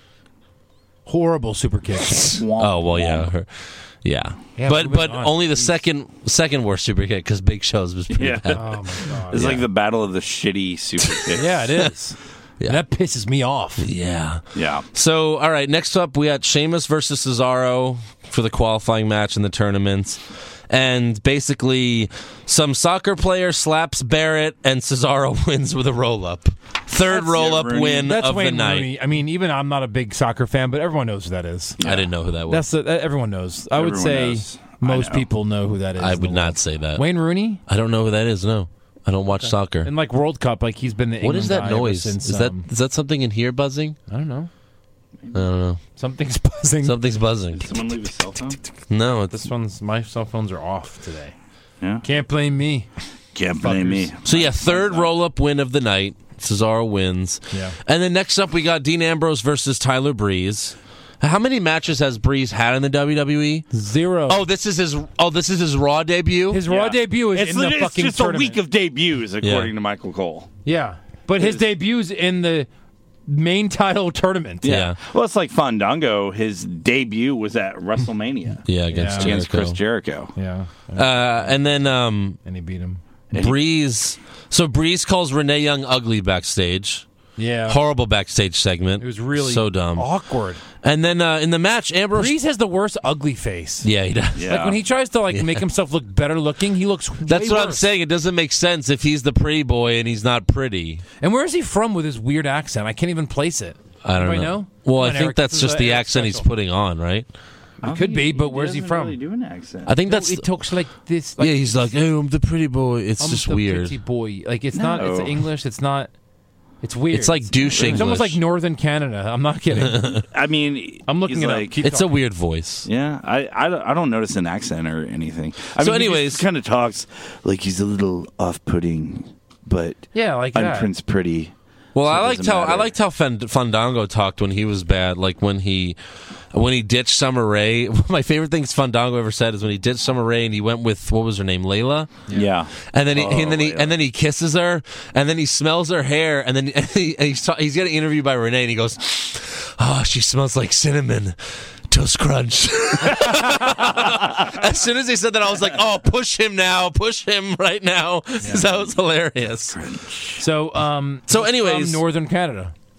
Horrible super kicks. Oh well, yeah, her- yeah. Yeah, but moving but on. only the second second worst super kick because Big Show's was pretty Yeah. bad. oh my god. It's like the battle of the shitty super kicks. Yeah, it is. Yeah. That pisses me off. Yeah. Yeah. So, all right, next up we got Sheamus versus Cesaro for the qualifying match in the tournament. And basically, some soccer player slaps Barrett, and Cesaro wins with a roll up. Third That's roll up it, Rooney. win That's of Wayne the night. Rooney. I mean, even I'm not a big soccer fan, but everyone knows who that is. I didn't know who that was. That's the, that everyone knows. I would Everyone say knows. I most know. people know who that is. I in the would world. not say that. Wayne Rooney I don't know who that is. No, I don't watch soccer. in like World Cup, like he's been the What is England guy that ever noise? Since, is that um, is that something in here buzzing? I don't know. I don't know. Something's buzzing. Something's buzzing. Someone leave a cell phone? No, it's this one's my cell phones are off today. Yeah. Can't blame me. Can't blame me. So yeah, third roll up win of the night. Cesaro wins. Yeah. And then next up we got Dean Ambrose versus Tyler Breeze. How many matches has Breeze had in the WWE? Zero. Oh, this is his oh, this is his raw debut. his raw Yeah. debut is it's in lit- the it's fucking just tournament. a week of debuts, according to Michael Cole. yeah, but his debut's in the main title tournament. yeah. Well, it's like Fandango. His debut was at WrestleMania Yeah, against Yeah. Jericho. against Chris Jericho. yeah, Uh, and then um, and he beat him. Breeze so Breeze calls Renee Young ugly backstage. Yeah, Horrible backstage segment. it was really so dumb. awkward. And then uh, in the match, Ambrose Breeze has the worst ugly face. Yeah, he does. Yeah. Like when he tries to like make himself look better looking, he looks. That's way what I'm worse. saying. It doesn't make sense if he's the pretty boy and he's not pretty. And where is he from with his weird accent? I can't even place it. I don't Anybody know. Well, Come I on, think Eric, that's this is just a the Eric accent he's special. putting on, right? It could be, but where's he from? do an accent. I think that's it talks like this. Like, yeah. He's like, oh, I'm the pretty boy. It's I'm just the weird. pretty boy. Like it's not. It's No. English. It's not. It's weird. It's like douche It's almost English. like Northern Canada. I'm not kidding. I mean, I'm looking he's it up. like, Keep It's a talking. weird voice. Yeah, I, I, don't- I don't notice an accent or anything. I So mean, anyways- kind of talks like he's a little off-putting, but yeah, like I'm that. Prince Pretty. Well, So it I liked doesn't how I matter. liked how Fand- Fandango talked when he was bad. Like when he when he ditched Summer Rae. One of my favorite things Fandango ever said is when he ditched Summer Rae and he went with what was her name, Layla. Yeah, And then he, and then he Layla. and then he kisses her, and then he smells her hair, and then and he, and he's, ta- he's got an interview by Renee, and he goes, "Oh, she smells like cinnamon." Toast crunch. as soon as he said that, I was like, "Oh, push him now! Push him right now!" So that was hilarious. So, um, So he's anyways- from Northern Canada.